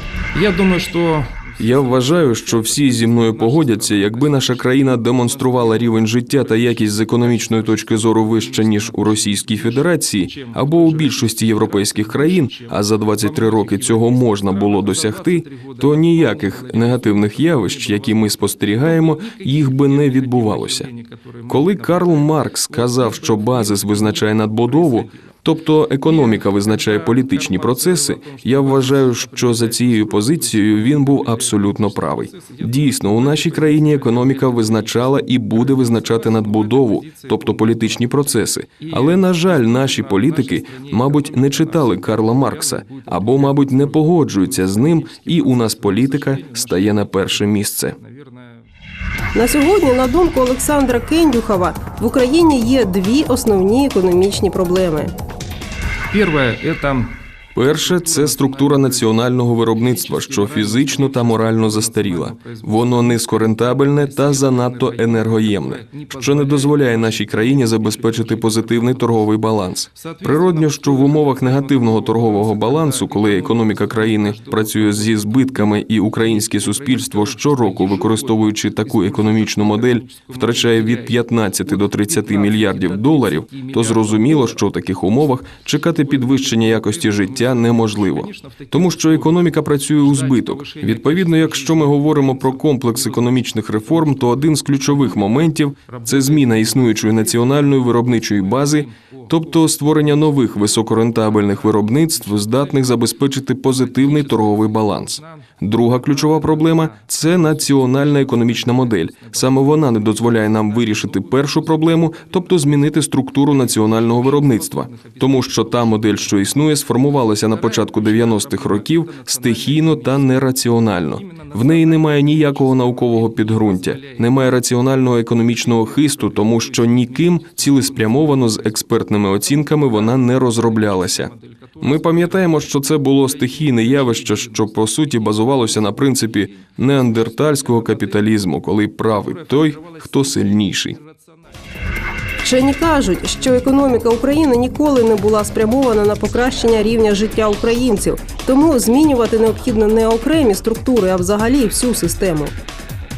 Я думаю, что Я вважаю, що всі зі мною погодяться, якби наша країна демонструвала рівень життя та якість з економічної точки зору вище ніж у Російській Федерації або у більшості європейських країн, а за 23 роки цього можна було досягти, то ніяких негативних явищ, які ми спостерігаємо, їх би не відбувалося. Коли Карл Маркс казав, що базис визначає надбудову, тобто економіка визначає політичні процеси, я вважаю, що за цією позицією він був абсолютно правий. Дійсно, у нашій країні економіка визначала і буде визначати надбудову, тобто політичні процеси. Але на жаль, наші політики, мабуть, не читали Карла Маркса або, мабуть, не погоджуються з ним, і у нас політика стає на перше місце. На сьогодні, на думку Олександра Кендюхова, в Україні є дві основні економічні проблеми. Первое – это Перше це структура національного виробництва, що фізично та морально застаріла. Воно низькорентабельне та занадто енергоємне, що не дозволяє нашій країні забезпечити позитивний торговий баланс. Природньо, що в умовах негативного торгового балансу, коли економіка країни працює зі збитками, і українське суспільство щороку, використовуючи таку економічну модель, втрачає від 15 до 30 мільярдів доларів, то зрозуміло, що в таких умовах чекати підвищення якості життя неможливо, тому що економіка працює у збиток. Відповідно, якщо ми говоримо про комплекс економічних реформ, то один з ключових моментів це зміна існуючої національної виробничої бази, тобто створення нових високорентабельних виробництв, здатних забезпечити позитивний торговий баланс. Друга ключова проблема це національна економічна модель. Саме вона не дозволяє нам вирішити першу проблему, тобто змінити структуру національного виробництва, тому що та модель, що існує, сформувалася на початку 90-х років стихійно та нераціонально. В неї немає ніякого наукового підґрунтя, немає раціонального економічного хисту, тому що ніким цілеспрямовано з експертними оцінками вона не розроблялася. Ми пам'ятаємо, що це було стихійне явище, що по суті базувалося на принципі неандертальського капіталізму, коли правий той, хто сильніший. Вчені кажуть, що економіка України ніколи не була спрямована на покращення рівня життя українців, тому змінювати необхідно не окремі структури, а взагалі всю систему.